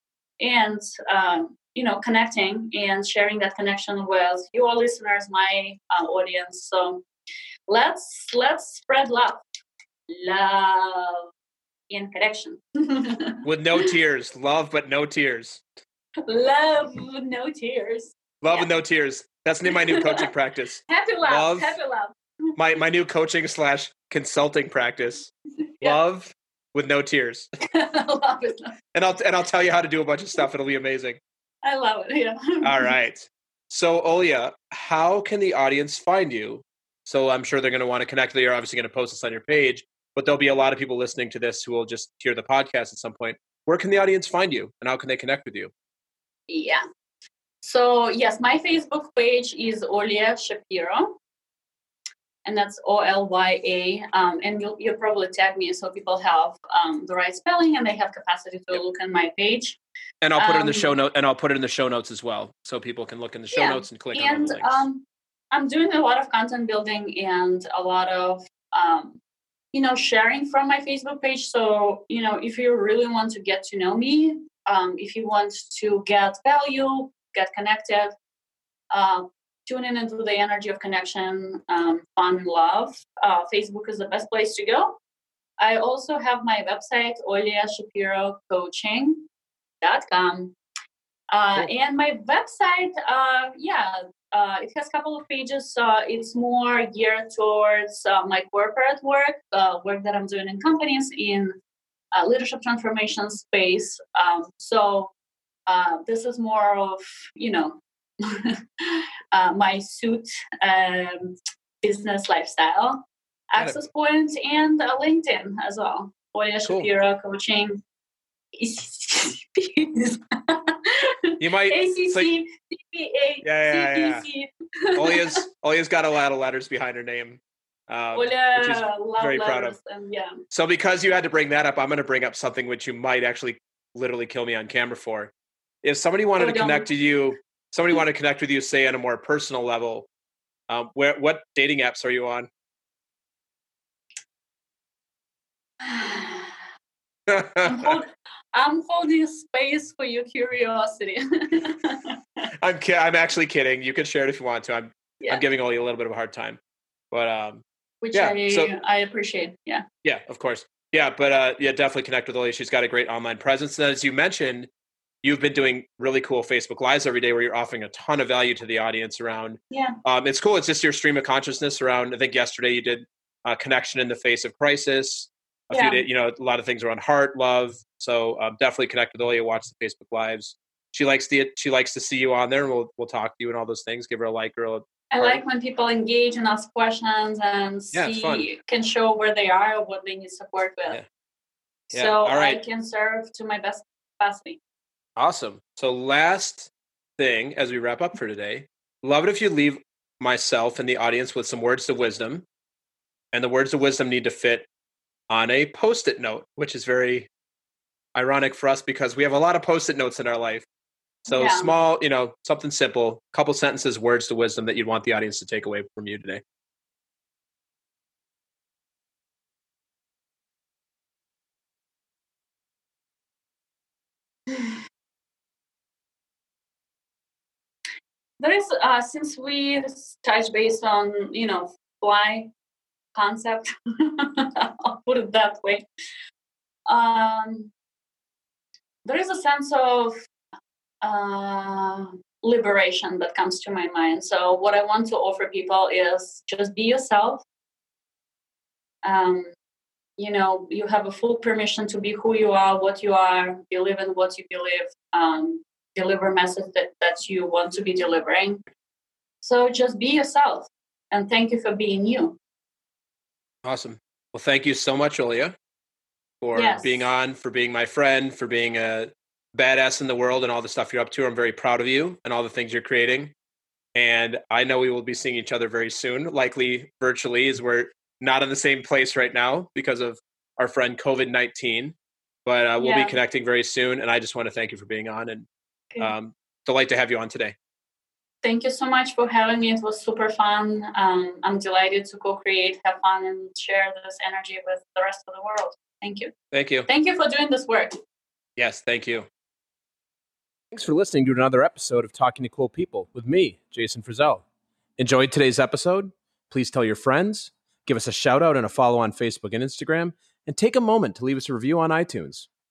and um, you know connecting and sharing that connection with your listeners my uh, audience. So let's let's spread love. Love and connection. With no tears. Love but no tears love with no tears love yeah. with no tears that's my new coaching practice happy love, love happy love my my new coaching slash consulting practice yeah. love with no tears love it. and i'll and i'll tell you how to do a bunch of stuff it'll be amazing I love it. Yeah. All right. So, Olya, how can the audience find you? So, I'm sure they're going to want to connect you. You're obviously going to post this on your page, but there'll be a lot of people listening to this who will just hear the podcast at some point. Where can the audience find you and how can they connect with you? Yeah. So, yes, my Facebook page is Olya Shapiro and that's O L Y A. Um, and you'll, you'll probably tag me so people have um, the right spelling and they have capacity to look on my page. And I'll put um, it in the show um, note, and I'll put it in the show notes as well, so people can look in the show yeah. notes and click and, on the links. Um, I'm doing a lot of content building and a lot of um, you know sharing from my Facebook page. So you know, if you really want to get to know me, um, if you want to get value, get connected, uh, in into the energy of connection, um, fun, and love, uh, Facebook is the best place to go. I also have my website, Olya Shapiro Coaching.com. Uh. And my website, uh, yeah, uh, it has a couple of pages. Uh, it's more geared towards uh, my corporate work, uh, work that I'm doing in companies in leadership transformation space. Um, so this is more of, you know, uh, my suit um, business lifestyle access points, point and uh, linkedin as well Olya cool. Shapiro coaching you might ACC, like, CPA, yeah, yeah, yeah. Olya's, Olya's got a lot of letters behind her name. Um, Olya, which is very proud of. And, yeah. So because you had to bring that up, I'm going to bring up something which you might actually literally kill me on camera for. If somebody wanted oh, to connect to you somebody wanted to connect with you, say on a more personal level, um, where what dating apps are you on? I'm, hold, I'm, holding space for your curiosity. I'm ki- I'm actually kidding. You can share it if you want to. I'm yeah. I'm giving Olya a little bit of a hard time, but um, which yeah, I so, I appreciate. Yeah. Yeah, of course. Yeah, but uh, yeah, definitely connect with Olya. She's got a great online presence. And as you mentioned, you've been doing really cool Facebook Lives every day where you're offering a ton of value to the audience around. Yeah. Um, it's cool. It's just your stream of consciousness around. I think yesterday you did a connection in the face of crisis. A yeah. few you know, a lot of things around heart, love. So um, definitely connect with Olya. Watch the Facebook Lives. She likes the she likes to see you on there. And we'll we'll talk to you and all those things. Give her a like or a I like when people engage and ask questions and yeah, see can show where they are or what they need support with. Yeah. Yeah. So I can serve to my best capacity. Awesome. So, last thing as we wrap up for today, love it if you leave myself and the audience with some words of wisdom. And the words of wisdom need to fit on a post it note, which is very ironic for us because we have a lot of post it notes in our life. So Yeah. small, you know, something simple, couple sentences, words to wisdom that you'd want the audience to take away from you today. There is, uh, since we touched based on, you know, fly concept, I'll put it that way. Um, there is a sense of uh, liberation that comes to my mind. So, what I want to offer people is just be yourself. Um, you know, you have a full permission to be who you are, what you are, believe in what you believe. Um, deliver message that, that you want to be delivering. So just be yourself and thank you for being you. Awesome. Well, thank you so much, Olya, for Yes. being on, for being my friend, for being a badass in the world and all the stuff you're up to. I'm very proud of you and all the things you're creating. And I know we will be seeing each other very soon, likely virtually, as we're not in the same place right now because of our friend COVID 19. But uh, we'll Yeah. be connecting very soon. And I just want to thank you for being on and Okay. um, delight to have you on today. Thank you so much for having me. It was super fun. Um, I'm delighted to co-create, have fun, and share this energy with the rest of the world. Thank you. Thank you. Thank you for doing this work. Yes, thank you. Thanks for listening to another episode of Talking to Cool People with me, Jason Frizzell. Enjoyed today's episode? Please tell your friends, give us a shout out and a follow on Facebook and Instagram, and take a moment to leave us a review on iTunes.